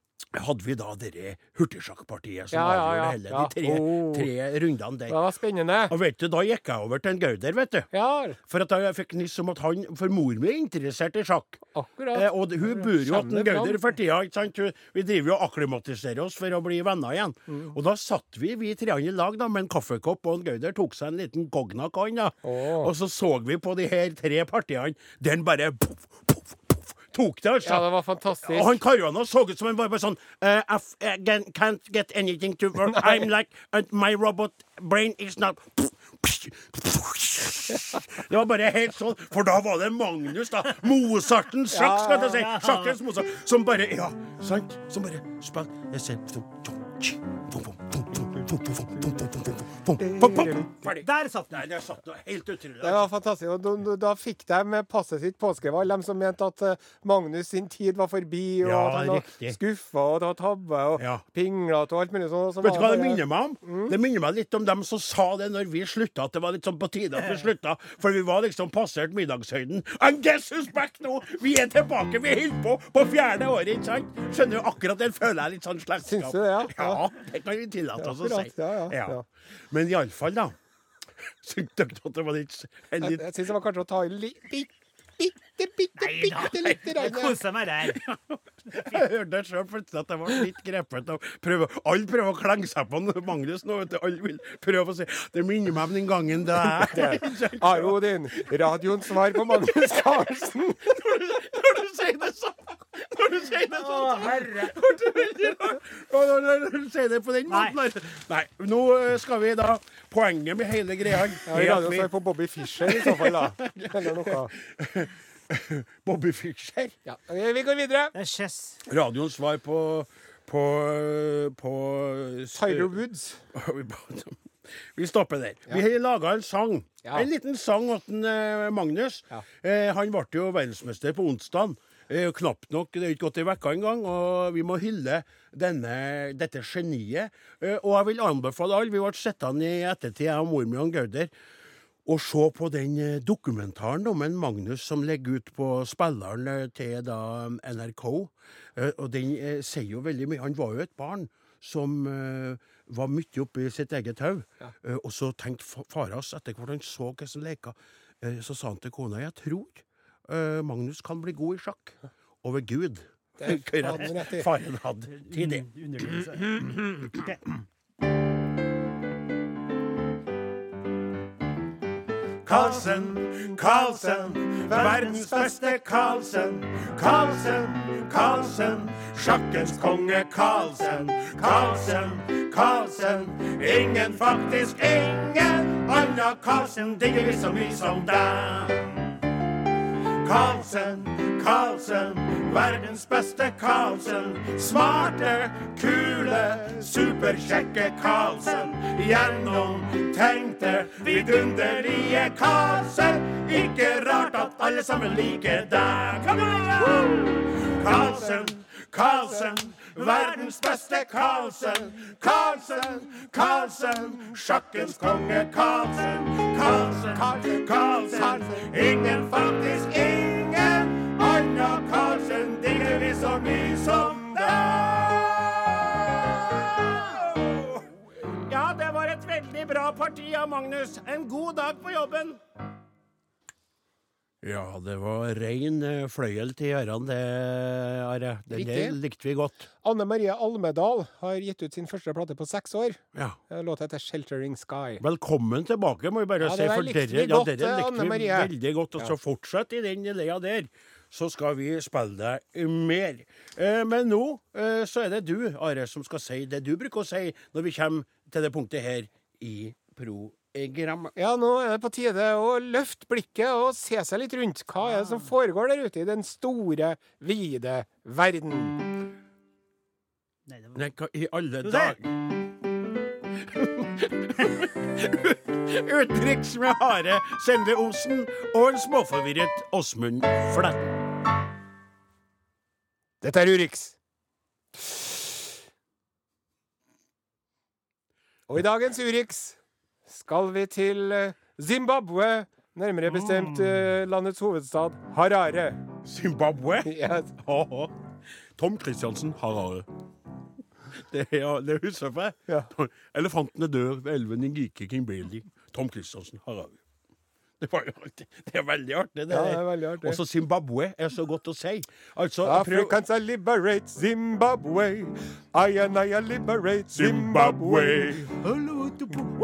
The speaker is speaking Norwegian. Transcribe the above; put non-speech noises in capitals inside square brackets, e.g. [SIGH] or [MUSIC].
hadde vi da dere hurtigsjakkpartiet som Ja, ja, ja, hele ja. de tre, Oh. tre rundene der. Det var spennende. Og vet du, Da gikk jeg over til en Gauder, vet du. Ja, For at jeg fikk nyss om at han For mor mi er interessert i sjakk. akkurat. Eh, og hun bor jo hos Gauder for tida. ikke sant? Vi driver jo og akklimatiserer oss for å bli venner igjen. Mm. Og da satt vi vi treene i lag da, med en kaffekopp, og en Gauder tok seg en liten cognac, han da. Oh. Og så så vi på de her tre partiene, Den bare poff, poff, tok det, altså. Ja, det var fantastisk. Og han Caruana så ut som han var bare sånn uh, I f- I can't get anything to work. [LAUGHS] I'm like and My robot brain is not [LAUGHS] Det var bare helt sånn, for da var det Magnus, da. Mozartens sjakk, skal jeg si. Sjakkens Mozart. Som bare Ja, sant? Som bare spilte. Der satt den. Der satt noe helt utrolig. Det var fantastisk. Og da, da- fikk de med passet sitt påskrevet, alle de som mente at eh, Magnus sin tid var forbi, og Ja, han var skuffa og det var tabbe og Ja. pinglete og alt mulig sånt. Vet du hva det minner meg om? Det minner meg litt om dem som sa det når vi slutta, at det var litt sånn på tide at vi [LAUGHS] slutta. For vi var liksom passert middagshøyden. And guess who's back nå? Vi er tilbake! Vi holder på på fjerde året, ikke sant? Skjønner du, akkurat den føler jeg litt sånn slektskap. Syns du det, ja? Ja, det kan vi tillate oss å si. Akkurat, ja, ja, ja. Men iallfall, da. [LAUGHS] Syns dere at det var litt, en Jeg, litt jeg syns det var kanskje å ta i litt bitte, bitte, bitte, Nei da. bitte lite Jeg koser meg der. [LAUGHS] Jeg hørte sjøl plutselig at jeg var litt grepet. Og prøver, alle prøver å klenge seg på Magnus nå. vet du. Alle vil prøve å si Det minner meg om den gangen da Are [LAUGHS] Odin, radioens svar på Magnus Carlsen. når, du, når du sier det sånn Å, sånn. herre. [LAUGHS] [LAUGHS] Det på den måten der. Nei. Nå eh, skal vi da Poenget med hele greia Ja, vi på Bobby Fischer i så fall, da. [LAUGHS] Eller noe. Bobby Fischer. Ja, vi går videre. Det er chess. Radioens svar på på, på Tyro Woods. Vi stopper der. Vi har laga en sang. Ja. En liten sang til eh, Magnus. Ja. Eh, han ble jo verdensmester på onsdag. Eh, knapt nok, det er ikke gått ei uke engang, og vi må hylle denne, dette geniet. Eh, og jeg vil anbefale alle, vi ble sittende i ettertid, jeg og mor mi og Gauder, og se på den eh, dokumentaren om en Magnus som legger ut på spilleren eh, til da NRK. Og den eh, sier jo veldig mye. Han var jo et barn som eh, var mye oppi sitt eget hode. Eh, og så tenkte faras far etter hvert han så hva som leka, så sa han til kona jeg tror eh, Magnus kan bli god i sjakk. Over Gud faren hadde til det. Carlsen, Carlsen, verdens beste Carlsen. Carlsen, Carlsen, sjakkens konge Carlsen. Carlsen, Carlsen, ingen, faktisk ingen anna Carlsen digger vi så mye som deg. Carlsen, Karlsen, verdens beste Karlsen. Smarte, kule, superkjekke Karlsen. Gjennomtenkte, vidunderlige Karlsen. Ikke rart at alle sammen liker deg. Karlsen, Carlsen, verdens beste Karlsen. Karlsen, Karlsen, sjakkens konge Karlsen. Karlsen, Karlsen, ingen, faktisk ingen anna Carlsen digger vi så mye som deg. Ja, det var et veldig bra parti av Magnus. En god dag på jobben. Ja, det var rein eh, fløyel til ørene, det, Are. Den der likte vi godt. Anne Marie Almedal har gitt ut sin første plate på seks år. Ja. Eh, Låta heter 'Sheltering Sky'. Velkommen tilbake, må vi bare Ja, si. det der For likte dere, vi godt, ja, dere eh, likte Anne vi veldig godt. Og så fortsett i den leia der, så skal vi spille deg mer. Eh, men nå eh, så er det du, Are, som skal si det du bruker å si når vi kommer til det punktet her i programmet. Ja, nå er det på tide å løfte blikket og se seg litt rundt. Hva er det som foregår der ute i den store, vide verden? Nei, det var Nei, hva i alle dager Utenriks med Hare Sende Osen og en småforvirret Åsmund Flatten. Dette er Urix. Og i dagens Urix skal vi til eh, Zimbabwe, nærmere bestemt eh, landets hovedstad Harare. Zimbabwe? [LAUGHS] Yes. Tom Christiansen Harare. Det, ja, det husker jeg. Ja. Elefantene dør ved elven Ngike Kimbeli. Tom Christiansen Harare. [LAUGHS] Det, var jo alltid, det er veldig artig. Det Ja, det er veldig artig. Også Zimbabwe er så godt å si. Altså, prøv- Africans I liberate Zimbabwe. I and I liberate Zimbabwe.